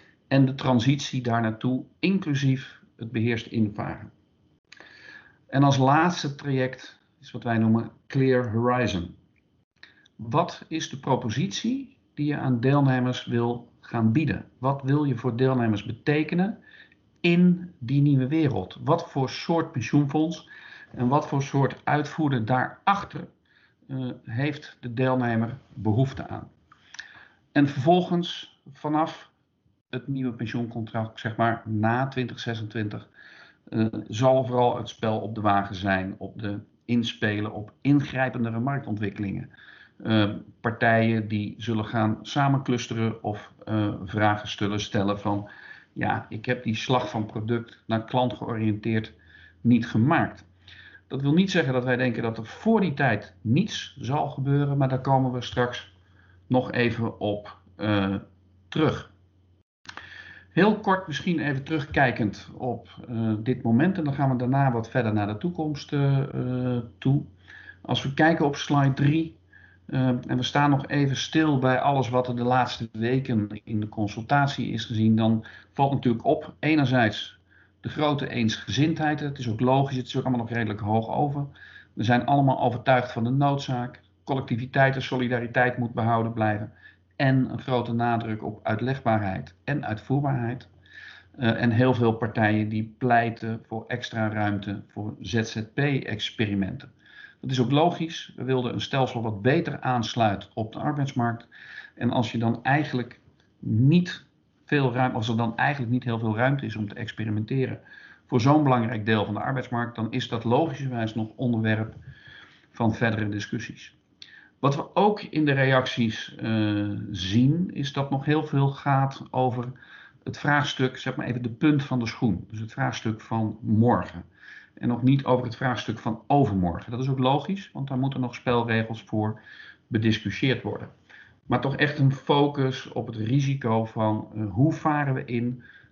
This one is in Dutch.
En de transitie daar naartoe, inclusief het beheerst invaren. En als laatste traject is wat wij noemen Clear Horizon. Wat is de propositie die je aan deelnemers wil gaan bieden? Wat wil je voor deelnemers betekenen? in die nieuwe wereld? Wat voor soort pensioenfonds en wat voor soort uitvoerder daarachter uh, heeft de deelnemer behoefte aan? En vervolgens vanaf het nieuwe pensioencontract, zeg maar na 2026, uh, zal vooral het spel op de wagen zijn, op de inspelen op ingrijpendere marktontwikkelingen. Uh, partijen die zullen gaan samenclusteren of uh, vragen zullen stellen van ja, ik heb die slag van product naar klant georiënteerd niet gemaakt. Dat wil niet zeggen dat wij denken dat er voor die tijd niets zal gebeuren, maar daar komen we straks nog even op terug. Heel kort misschien even terugkijkend op uh, dit moment en dan gaan we daarna wat verder naar de toekomst uh, toe. Als we kijken op slide 3, uh, en we staan nog even stil bij alles wat er de laatste weken in de consultatie is gezien, dan valt natuurlijk op enerzijds de grote eensgezindheid. Het is ook logisch, het is ook allemaal nog redelijk hoog over. We zijn allemaal overtuigd van de noodzaak. Collectiviteit en solidariteit moet behouden blijven. En een grote nadruk op uitlegbaarheid en uitvoerbaarheid. Uh, en heel veel partijen die pleiten voor extra ruimte voor ZZP-experimenten. Dat is ook logisch. We wilden een stelsel wat beter aansluit op de arbeidsmarkt. En als je dan eigenlijk niet veel ruimte, als er dan eigenlijk niet heel veel ruimte is om te experimenteren voor zo'n belangrijk deel van de arbeidsmarkt, dan is dat logischerwijs nog onderwerp van verdere discussies. Wat we ook in de reacties uh, zien, is dat nog heel veel gaat over het vraagstuk, zeg maar even de punt van de schoen. Dus het vraagstuk van morgen en nog niet over het vraagstuk van overmorgen. Dat is ook logisch, want daar moeten nog spelregels voor bediscussieerd worden. maar toch echt een focus op het risico van uh, hoe varen we in?